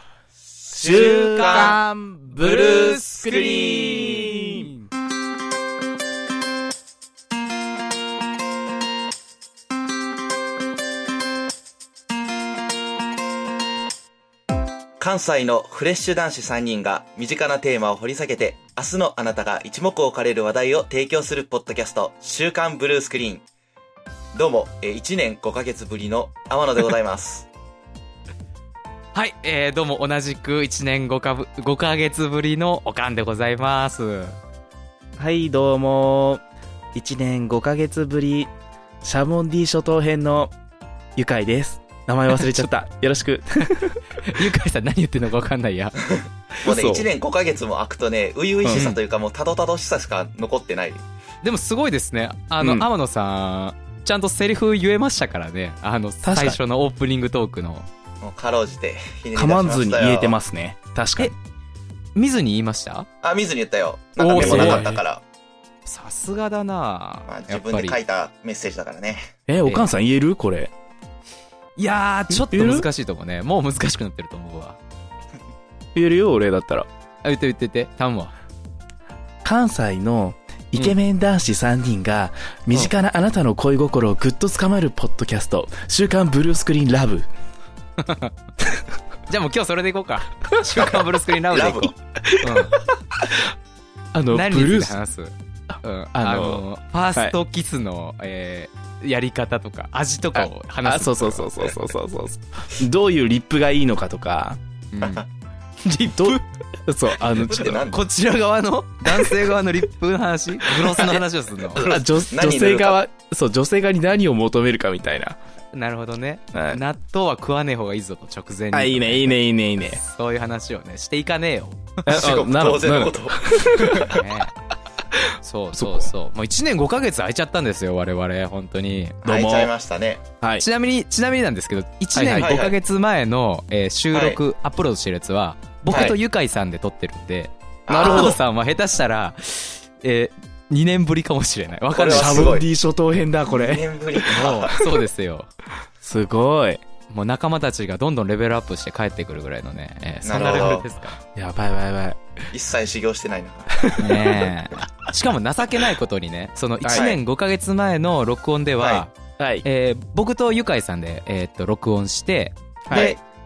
週刊ブルースクリーンン関西のフレッシュ男子3人が身近なテーマを掘り下げて、明日のあなたが一目置かれる話題を提供するポッドキャスト、週刊ブルースクリーン。どうも、1年5ヶ月ぶりの天野でござい ます。はい、えー、どうも同じく1年5かぶ5ヶ月ぶりのおかんでござ います。はい、どうも。1年5ヶ月ぶり、シャモンディ諸島編のゆかいです。名前忘れちゃ った。よろしく。ゆかいさん何言ってんのかわかんないや。もうね、嘘1年5ヶ月も空くとね、初々しさというかもうたどたどしさしか残ってない。でもすごいですね。あの、うん天野さん、ちゃんとセリフ言えましたからね。あの、かに最初のオープニングトークの。もうかろうじて、ひねり出し噛まましたよ。ずに言えてますね。確かに。見ずに言いましたあ、見ずに言ったよ。なんかメモなかったから。さすがだなまあ、や自っ分ぱでり書。いたメッセージだからね。え、おかんさん言えるこれ。いやー、ちょっと言える難しいと思うね。もう難しくなってると思うわ。言えるよ、俺だったら。あ、言って言って言って。頼むわ。関西のイケメン男子3人が、身近なあなたの恋心をぐっと捕まえるポッドキャスト、週刊ブルースクリーンラブ。じゃあもう今日それでいこ うか。週刊ブルースクリーンラブでいこラう。うん。あの、ブ何についルーてス、話す、うん、あのあのファーストキスの、えーやり方とか味とかをあ、話すそうそうそうそうそうそうそう。どういうリップがいいのかとか、うんリップそう、あの、ちょっとなんこちら側 の男性側のリップの話グロスの話をするのあ女女何に塗性るか側、そう、女性側に何を求めるかみたいな。 なるほどねはい納豆は食わねえ方がいいぞと直前にあ、いいね、いいね、いいね、いいね。そういう話をねしていかねえ よ、あ至極なる当ほど然のなるこほとどを。ねそうそうそうもう1年5ヶ月空いちゃったんですよ我々本当にどういもちゃいましたね。はい。ちなみに、ちなみになんですけど、1は年いはい5ヶ月前の、えー収録、アップロードしてるやつは、僕とゆかいさんで撮ってるんで、なるほどアドさんは下手したら、えー、2年ぶりかもしれない。わかるこれシはャすボごンいディ諸島編だ、こ2れ。年ぶりもうか。そうですよ。すごい。もう仲間たちがどんどんレベルアップして帰ってくるぐらいのね、えーそんななるレほどベルですかやばいやばいやばい。一切修行してないな。ら。ねえ。しかも情けないことにね、その1年5ヶ月前の録音では、ははい。えー僕とゆかいさんで、えーっと、録音して、はいで、